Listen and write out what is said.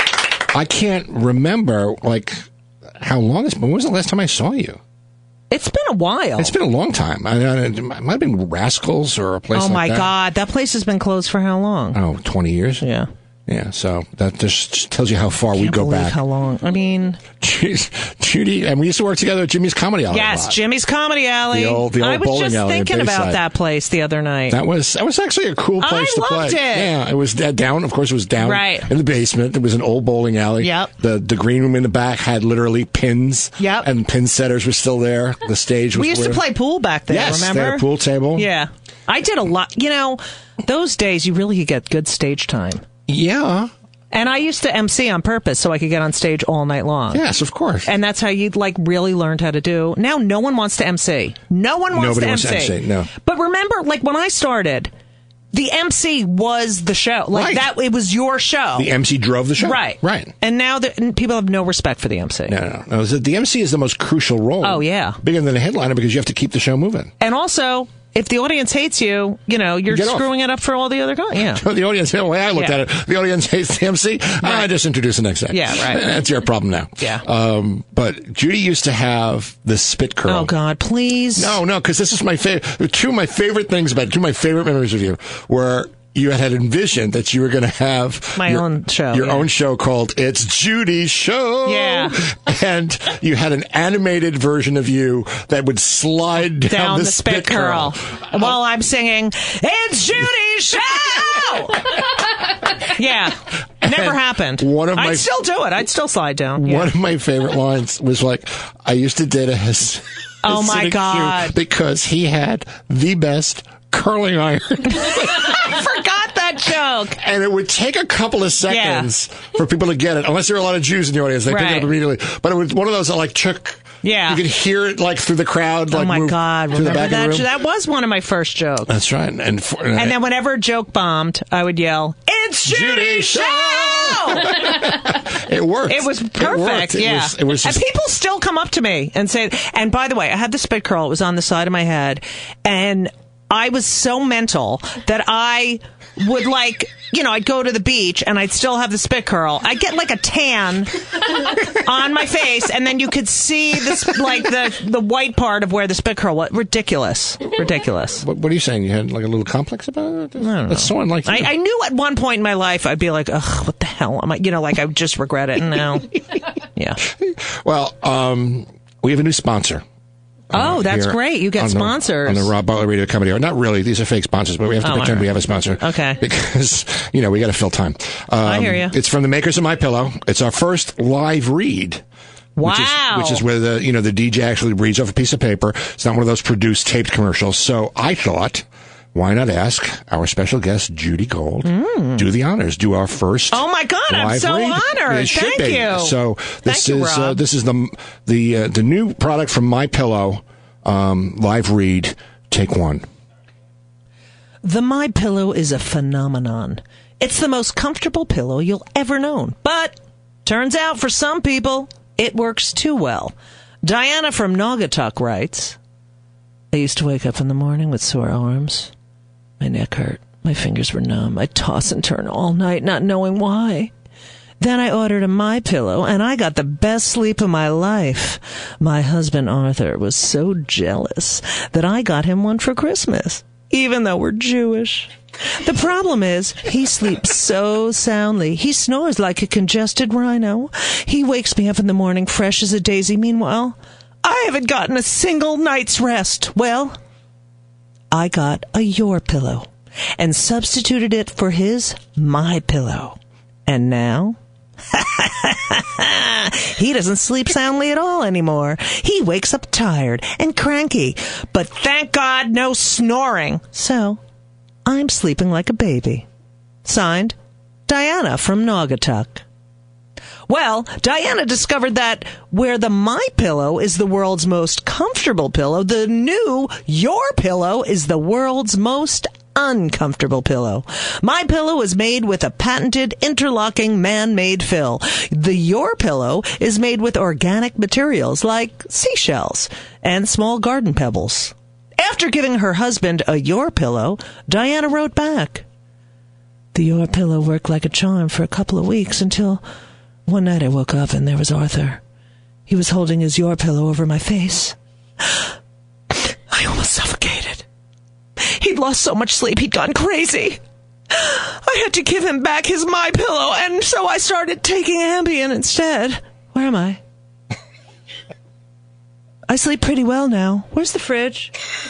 I can't remember like how long it's been. When was the last time I saw you? It's been a while. It's been a long time. I, I, it might have been Rascals or a place. oh like my that. god, that place has been closed for how long? Oh, 20 years. yeah. Yeah. So that just just tells you how far we Can't go believe back. How long? I mean, Jeez, Judy and we used to work together at Jimmy's Comedy Alley. a yes, lot. Jimmy's Comedy Alley. The old- the I old was bowling just alley in thinking about Bayside. that place the other night. That was that was actually a cool I place to play. loved it. Yeah, it was da- down. Of course, it was down Right. in the basement. It was an old bowling alley. Yep. The the green room in the back had literally pins. Yep. And pin setters were still there. The stage was. we used to where- play pool back there. Yes, remember they had a pool table. Yeah, I did a lot. You know, those days you really could get good stage time. Yeah. And I used to MC on purpose so I could get on stage all night long. Yes, of course. And that's how you like really learned how to do. Now no one wants to MC. No one wants Nobody to wants to MC. MC, no. But remember, like when I started, the MC was the show. Like Right. that, it was your show. the MC drove the show. Right. Right. And now the, and people have no respect for the MC. No, no, no. The- The MC is the most crucial role. Oh, yeah. Bigger than the headliner because you have to keep the show moving. And also, if the audience hates you, you know, you're Get off. screwing it up for all the other guys. Yeah. But the audience, the way I looked Yeah. at it, the audience hates the MC. I Ah, just introduce the next act. Yeah, right. That's your problem now. Yeah. Um, but Judy used to have the spit curl. Oh God, please. No, no, because this is my favorite. Two of my favorite things about two of my favorite memories of you were you had envisioned that you were going to have My own show, your yeah. own show called "It's Judy's Show." Yeah. and you had an animated version of you that would slide down, down, the, spit, curl, while I'm singing, "It's Judy Show." yeah, never And happened. one of my- I'd still do it. I'd still slide down. Yeah. One of my favorite lines was like, "I used to date a his, Oh, my Hasidic Jew God. because he had the best curling iron." I forgot that joke. and it would take a couple of seconds for people to get it, unless there are a lot of Jews in the audience. They pick it Right. up immediately. But it was one of those that like took. Yeah. you could hear it like through the crowd. Like oh my move God! through the Remember back that? of the room. That was one of my first jokes. That's right. And for, And then whenever a joke bombed, I would yell, "It's Judy, Judy Show!" it worked. It was worked. perfect. It yeah. was, it was just, and people still come up to me and say, and by the way, I had the spit curl. It was on the side of my head. And I was so mental that I would like, you know, I'd go to the beach and I'd still have the spit curl. I'd get like a tan on my face, and then you could see this like the the white part of where the spit curl was. Ridiculous, ridiculous. What, what are you saying? You had like a little complex about it? That's so unlike I, you. I knew at one point in my life I'd be like, ugh, what the hell am I? You know, like I would just regret it now. Yeah. Well, um, we have a new sponsor. Oh, that's here great. You get on the- sponsors. on the Rob Butler Radio Comedy Hour. Not really; these are fake sponsors, but we have to Oh, pretend all we right. have a sponsor. Okay. because you know we got to fill time. Um, I hear ya. It's from the makers of My Pillow. It's our first live read. Which is, Wow. which is where the you know the DJ actually reads off a piece of paper. It's not one of those produced taped commercials. So I thought, why not ask our special guest Judy Gold Mm. do the honors, do our first. Oh, my God, I'm live so read. honored. It should Thank be. you. So this Thank you, is uh, Rob. this is the the uh, the new product from My Pillow, um, live read. Take one. The My Pillow is a phenomenon. It's the most comfortable pillow you'll ever known. But turns out for some people, it works too well. Diana from Naugatuck writes, I used to wake up in the morning with sore arms. My neck hurt. My fingers were numb. I toss and turn all night, not knowing why. Then I ordered a my pillow and I got the best sleep of my life. My husband Arthur was so jealous that I got him one for Christmas, even though we're Jewish. The problem is he sleeps so soundly. He snores like a congested rhino. He wakes me up in the morning fresh as a daisy. Meanwhile, I haven't gotten a single night's rest. Well, I got a your pillow and substituted it for his my pillow. And now he doesn't sleep soundly at all anymore. He wakes up tired and cranky, but thank God no snoring. So I'm sleeping like a baby. Signed, Diana from Naugatuck. Well, Diana discovered that where the My Pillow is the world's most comfortable pillow, the new Your Pillow is the world's most uncomfortable pillow. My Pillow is made with a patented interlocking man-made fill. The Your Pillow is made with organic materials like seashells and small garden pebbles. After giving her husband a Your Pillow, Diana wrote back, the Your Pillow worked like a charm for a couple of weeks until one night I woke up and there was Arthur. He was holding his Your Pillow over my face. I almost suffocated. He'd lost so much sleep, he'd gone crazy. I had to give him back his My Pillow, and so I started taking Ambien instead. Where am I? I sleep pretty well now. Where's the fridge?